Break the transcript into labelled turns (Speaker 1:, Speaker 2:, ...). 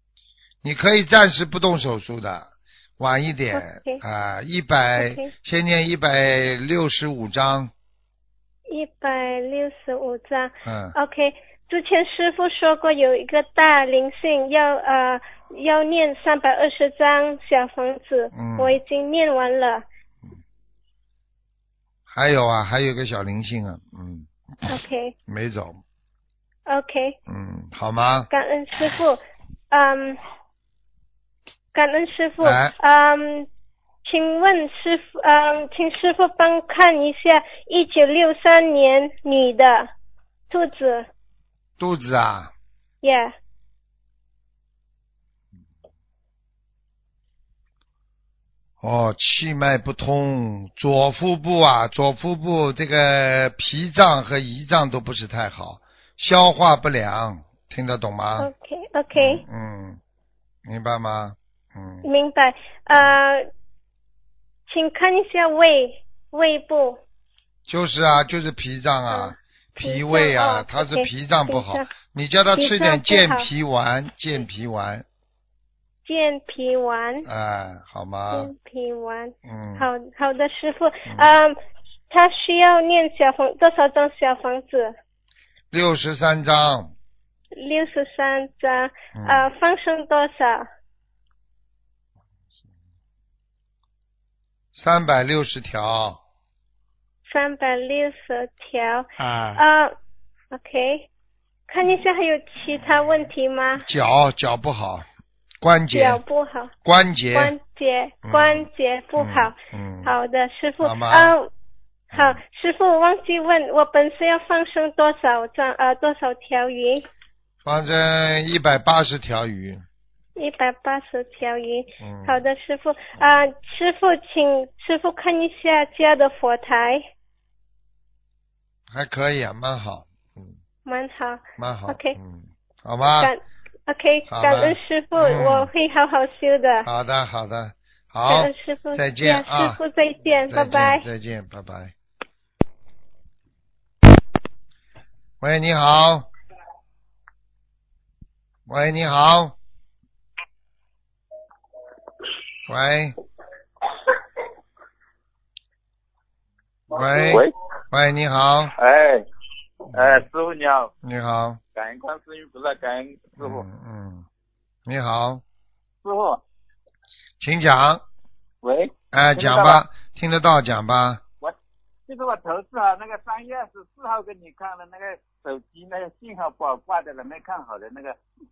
Speaker 1: 你可以暂时不动手术的，晚一点
Speaker 2: OK
Speaker 1: 啊，一百
Speaker 2: OK
Speaker 1: 先念一百六十五章，
Speaker 2: 一百六十五张。
Speaker 1: 嗯，
Speaker 2: OK，之前师傅说过有一个大灵性要呃要念三百二十张小房子，
Speaker 1: 嗯
Speaker 2: 我已经念完了。
Speaker 1: 还有啊，还有个小灵性啊，嗯，
Speaker 2: OK
Speaker 1: 没走，
Speaker 2: OK，
Speaker 1: 嗯，好吗？
Speaker 2: 感恩师傅，嗯，感恩师傅，
Speaker 1: 哎
Speaker 2: 嗯，请问师傅，嗯，请师傅帮看一下一九六三年女的兔子
Speaker 1: 肚子啊，
Speaker 2: ，Yeah，
Speaker 1: 哦，气脉不通，左腹部啊，左腹部这个脾脏和胰脏都不是太好，消化不良，听得懂吗？
Speaker 2: OK OK，、
Speaker 1: 嗯，明白吗？嗯，
Speaker 2: 明白，呃，请看一下胃胃部，
Speaker 1: 就是啊，就是脾脏啊
Speaker 2: 嗯，
Speaker 1: 脾
Speaker 2: 脾脏
Speaker 1: 胃啊
Speaker 2: 哦，
Speaker 1: 它是
Speaker 2: OK，
Speaker 1: 脾脏不好
Speaker 2: 脾脏，
Speaker 1: 你叫他
Speaker 2: 脾
Speaker 1: 吃点
Speaker 2: 脏不
Speaker 1: 健
Speaker 2: 好
Speaker 1: 脾丸，健脾丸，
Speaker 2: 健脾丸，
Speaker 1: 哎，好吗？
Speaker 2: 健脾丸。
Speaker 1: 嗯，
Speaker 2: 好好的，师傅，嗯、他需要念小房多少张小房子？
Speaker 1: 六十三章，
Speaker 2: 六十三张。
Speaker 1: 嗯
Speaker 2: 呃，放生多少？
Speaker 1: 三百六十条，
Speaker 2: 三百六十条。
Speaker 1: 啊，
Speaker 2: 呃，OK，看一下还有其他问题吗？
Speaker 1: 脚脚不好，关节
Speaker 2: 脚不好，
Speaker 1: 关节
Speaker 2: 关节
Speaker 1: 嗯
Speaker 2: 关节不好。，
Speaker 1: 嗯，嗯
Speaker 2: 好的，师傅。
Speaker 1: 好吗嗯
Speaker 2: 呃好，师傅，我忘记问，我本身要放生多少张呃多少条鱼？
Speaker 1: 反正一百八十条鱼，
Speaker 2: 一百八十条鱼。
Speaker 1: 嗯，
Speaker 2: 好的，师傅。啊、师傅，请师傅看一下家的佛台，
Speaker 1: 还可以啊，蛮好，嗯，
Speaker 2: 蛮好。
Speaker 1: 蛮好
Speaker 2: OK
Speaker 1: 嗯，好吗？
Speaker 2: 感、OK，
Speaker 1: 好吧
Speaker 2: 感恩师傅，
Speaker 1: 嗯
Speaker 2: 我会好好修的。
Speaker 1: 好的，好的，
Speaker 2: 感
Speaker 1: 好，
Speaker 2: 恩师傅，
Speaker 1: 再见
Speaker 2: 呀
Speaker 1: 啊
Speaker 2: 师傅再见，
Speaker 1: 再
Speaker 2: 拜
Speaker 1: 见
Speaker 2: 拜。
Speaker 1: 再见，拜拜。喂，你好。喂，你好。喂。喂。
Speaker 3: 喂，
Speaker 1: 喂，你好，
Speaker 3: 哎，哎，师傅你好，
Speaker 1: 你好，
Speaker 3: 感恩观世音菩萨，感恩师傅。
Speaker 1: 嗯嗯，你好，
Speaker 3: 师傅，
Speaker 1: 请讲，
Speaker 3: 喂，
Speaker 1: 哎，
Speaker 3: 听得
Speaker 1: 讲
Speaker 3: 到
Speaker 1: 吧，听得到讲吧，
Speaker 3: 就是我头次啊，那个三月二十四号给你看的那个手机，那个信号不好挂掉了，没看好的那个，